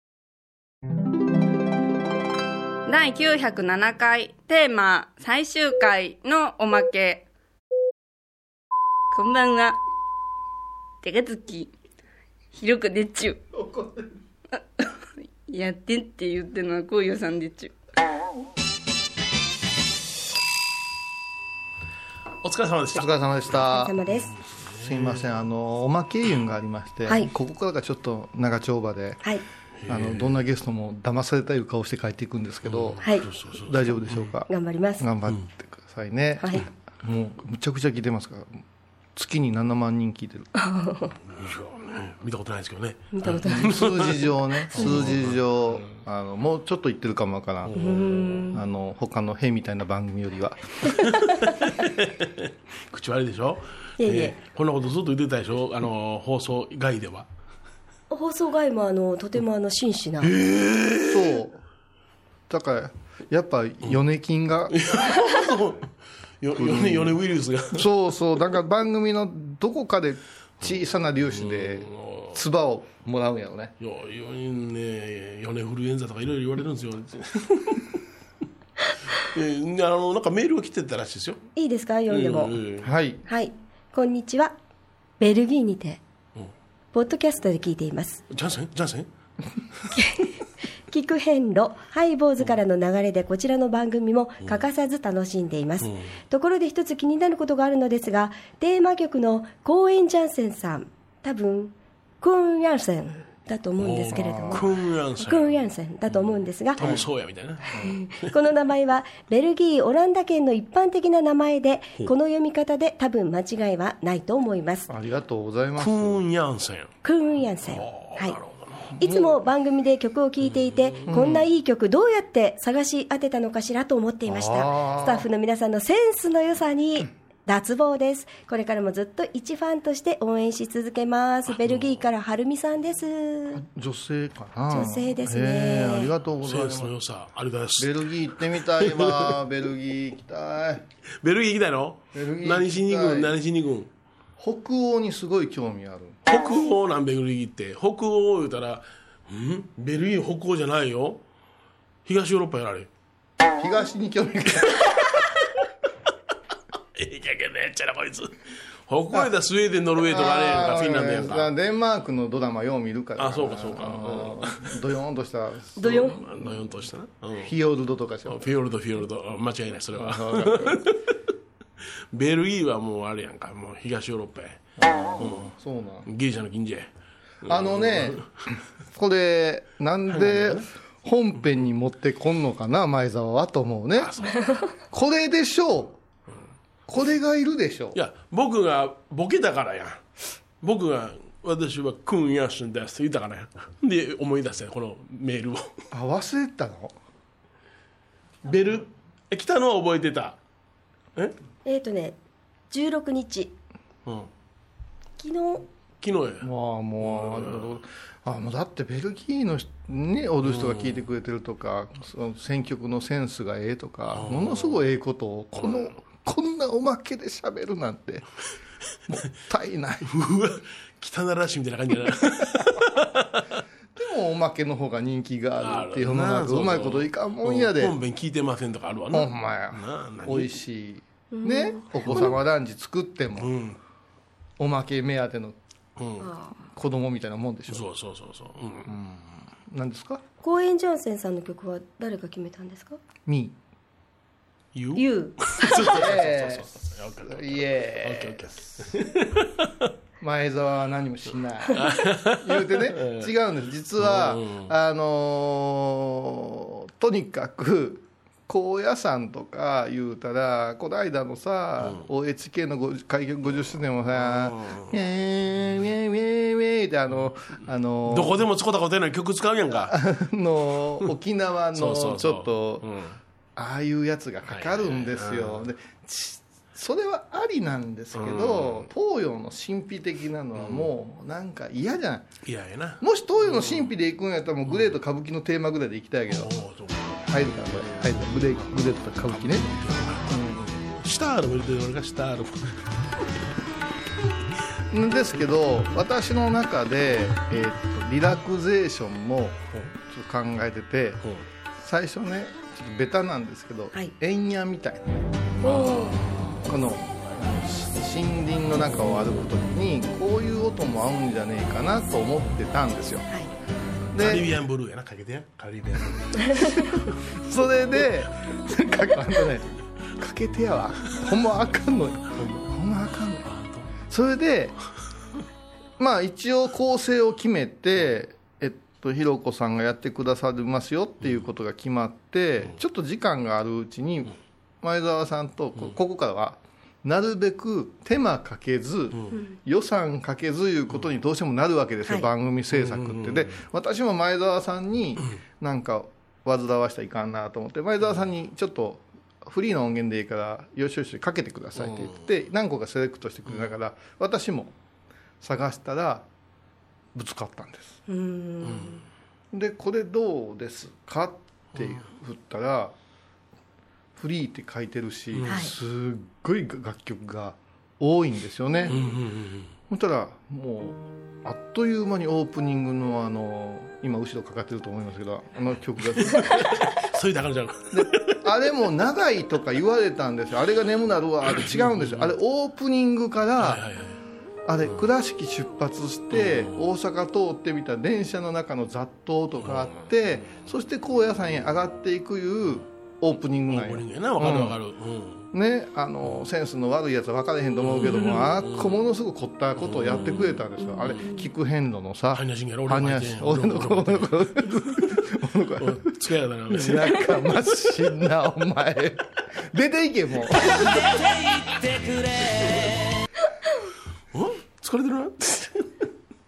第907回テーマ最終回のおまけ。こんばんは。手がつき、広くでっちゅ。 やってって言ってのはこうよさんでっちゅ。お疲れ様でしおた疲。れ様でした。様です。すいません、あのおまけ運がありまして、はいここからがちょっと長丁場で、はい。あのどんなゲストも騙されたいう顔して帰っていくんですけど、はい。大丈夫でしょうか。頑張ります。頑張ってくださいね。はい。もうむちゃくちゃ聞いてますから、月に7万人聞い てる。見たことないですけどね。見たことない。数字上ね、数字上、あのもうちょっと言ってるかもわからん。あの他のへみたいな番組よりは、口悪いでしょ。いえいえこんなことずっと言ってたでしょ。あの放送外では。放送外もあの、とてもあの、真摯な。そう。だからやっぱ米金が。よよねよねウイルスが。 そうそう、だから番組のどこかで小さな粒子で、唾をもらうんやろね。よよねよねフルエンザとかいろいろ言われるんです よ。えあのなんかメールが来てたらしいですよ。いいですか読んでも。ええはい。はい。こんにちは。ベルギーにて、ポッドキャストで聞いています。ジャンセンジャンセン。聞く遍路、ハイボーズからの流れでこちらの番組も欠かさず楽しんでいます。ところで一つ気になることがあるのですが、テーマ曲のコーエン・ジャンセンさん、多分、クーン・ヤンセンだと思うんですけれども、クンランセン。クーン・ヤンセンだと思うんですが、多分そうやみたいな。 この名前はベルギー、オランダ圏の一般的な名前で、この読み方で多分間違いはないと思います。ありがとうございまクす。ンヤンセン。クーンヤンセン。はい。いつも番組で曲を聴いていて、こんないい曲どうやって探し当てたのかしらと思っていました。あースタッフの皆さんのセンスの良さに脱帽です。これからもずっと一ファンとして応援し続けます。ベルギーからはるみさんです。女性かな女性ですねええありがとうございセまンスすの。良さありがとうございます。ベルギー行ってみたい、 今。ベルギー行きたい。ベルギー行きたいのベルギー行きたい何しに行くん何しに行くん北欧にすごい興味ある。北欧なんベルギーって北欧言うたらんベルギー北欧じゃないよ東ヨーロッパやられ東に興味がある。ええ加減なやっちゃなこいつ北欧やったらスウェーデンノルウェーとかねなんかフィンランドやんあかーデンマークのドラマよう見るから。あそうかそうかドヨーンとした、どよん。うんのよんとしたな、うん、フフィヨルドとかしょ。ィヨルドフィヨルドうん間違いないそれは ベルギーはもうあれやんかもう東ヨーロッパやそうなん。ギリシャの近所やあのね、これ、なんで本編に持ってこんのかな、前澤はと思うね。これでしょう。これがいるでしょいや僕がボケたからやん僕が私はクンヤンシュンですって言ったからやんで思い出したよこのメールをう。あ、忘れてたのベルえ来たのは覚えてたええっ、ー、とね、16日、うん昨日、昨日やまあもう、あのあもうだってベルギーの人におる人が聞いてくれてるとか、その選曲のセンスがええとか、ものすごいええことを、この、こんなおまけで喋るなんて、もったいない。うわ汚らしいみたいな感じやなでもおまけの方が人気 があるっていう世のなあ中、うまいこといかんもんやで。本編聞いてませんとかあるわなほんまなやあ。何美味しい。ね、お子様ランチ作っても、うんおまけ目当てのうん子供みたいなもんでしょ。そうそうそうそう、うん、なんですかコーエン・ジョンセンさんの曲は誰が決めたんですかミ You? ユー。そうそうそうえそうそうオッケーー。イオッエケーオーッイ。ケー前澤は何もし ない。言うてね、違うんです。実は、あのーとにかく、高野山とか言うたら、こないだのさ、OHK のご開局50周年もさ、ウェーイウェーイウェーイウェーイってあの、あのーどこでも使ったことない曲使うやんか の沖縄のちそうそょうそうっとうんああいうやつがかかるんですはいはいよでちそれはありなんですけど、東洋の神秘的なのはもうなんか嫌じゃないいややなもし東洋の神秘で行くんやったらもうグレート歌舞伎のテーマぐらいで行きたいけど、おーそう入るからこれ入るからグレーグレート歌舞伎ねシタールも入れてる俺がシタールもんですけど私の中で、えー、とリラクゼーションもちょっと考えてて最初ねちょっとベタなんですけど、はい円屋みたいなおこの森林の中を歩く時にこういう音も合うんじゃねえかなと思ってたんですよカリでビアンブルーやなかけてやカリビアンブルーそれでかあのねかけてやわほんまあかんのよほんまあかんのよそれでまあ一応構成を決めてえっとひろこさんがやってくださりますよっていうことが決まってちょっと時間があるうちに前澤さんとこここからはなるべく手間かけず予算かけずいうことにどうしてもなるわけですよはい番組制作ってで私も前澤さんになんか煩わしたらいかんなと思って前澤さんにちょっとフリーの音源でいいからよしよしかけてくださいって言って何個かセレクトしてくれながら私も探したらぶつかったんですうーんでこれどうですかって振ったら「フリー」って書いてるし、はいすっごい楽曲が多いんですよね、うんうんうんそしたらもうあっという間にオープニングのあの今後ろかかってると思いますけどあの曲が そういうだからじゃんあれも長いとか言われたんですよあれが眠なるわって違うんですよあれオープニングから、はいはいはいあれ倉敷出発して大阪通ってみた電車の中の雑踏とかあってそして高野山へ上がっていくいうオープニングオなーんプニンよグやなわかるわかるうんねあのセンスの悪いやつは分からへんと思うけどもあっこものすごく凝ったことをやってくれたんですよあれ菊遍路のさ般若心経やろ般若心俺の子俺の子俺の子つけやだな俺仲間しんなお前出ていけもううん疲れてるな